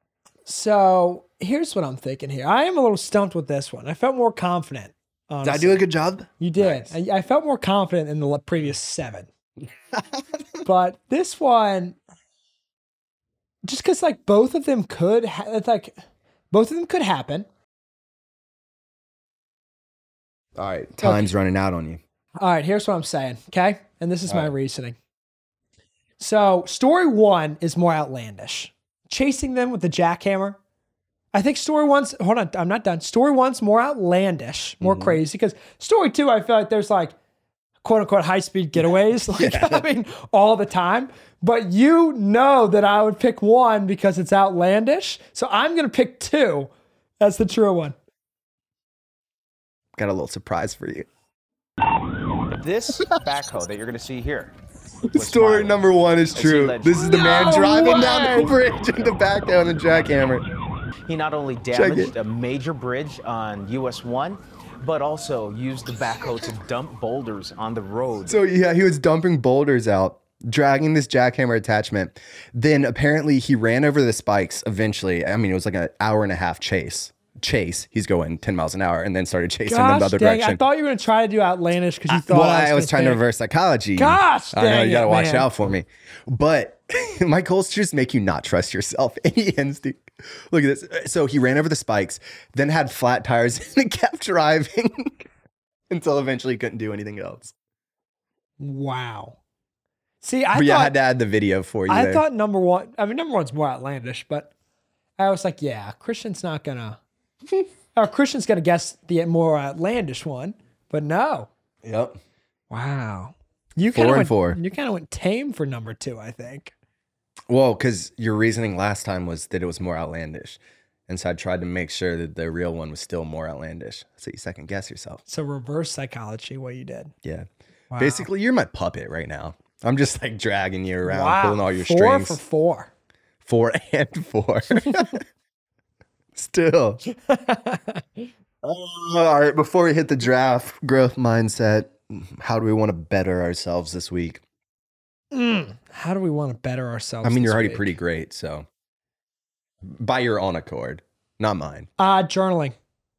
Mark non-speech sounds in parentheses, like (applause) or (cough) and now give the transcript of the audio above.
So here's what I'm thinking here. I am a little stumped with this one. I felt more confident. Honestly. a good job? You did. Nice. I, I felt more confident in the le- previous seven, but this one, just because like both of them could, ha- it's like both of them could happen. All right, time's running out on you. All right, here's what I'm saying, okay? And this is All my right. reasoning. So, story one is more outlandish. Chasing them with the jackhammer. I think story one's, hold on, I'm not done. Story one's more outlandish, more Mm-hmm. crazy, because story two, I feel like there's like quote unquote high speed getaways, (laughs) like, I mean, all the time. But you know that I would pick one because it's outlandish. So, I'm going to pick two That's the true one. Got a little surprise for you. This backhoe that you're going to see here. was Story mine. number one is true. legend. This is the man No driving way! down the bridge in the backhoe and the jackhammer. He not only it. damaged a major bridge on US 1, but also used the backhoe to dump boulders on the road. So yeah, he was dumping boulders out, dragging this jackhammer attachment. Then apparently he ran over the spikes eventually. I mean, it was like an hour and a half chase. Chase, he's going 10 miles an hour and then started chasing them Gosh, the other dang, direction. I thought you were going to try to do outlandish because you thought well, I I was, was gonna trying to pick- reverse psychology. Gosh, I know dang you gotta it, watch man. out for me. But (laughs) my goals just make you not trust yourself. (laughs) And he ends the look at this. So he ran over the spikes, then had flat tires, (laughs) and kept driving (laughs) until eventually he couldn't do anything else. Wow. See, I but yeah, I thought had to add the video for you. I there. thought number one. I mean, number one's more outlandish, but I was like, yeah, Christian's not (laughs) gonna. or Christian's gonna guess the more outlandish one, but no. Yep. Wow. You Four kind of and went, four. You kind of went tame for number two, I think. Well, because your reasoning last time was that it was more outlandish. And so I tried to make sure that the real one was still more outlandish. So you second guess yourself. So reverse psychology, what you did. Yeah. Wow. Basically, you're my puppet right now. I'm just like dragging you around, wow. pulling all your four strings. for four. (laughs) four (laughs) and four. Still. Oh, all right. Before we hit the draft, growth mindset. How do we want to better ourselves this week? Mm, How do we want to better ourselves? I mean, you're this already week? pretty great. So by your own accord, not mine. Uh, journaling.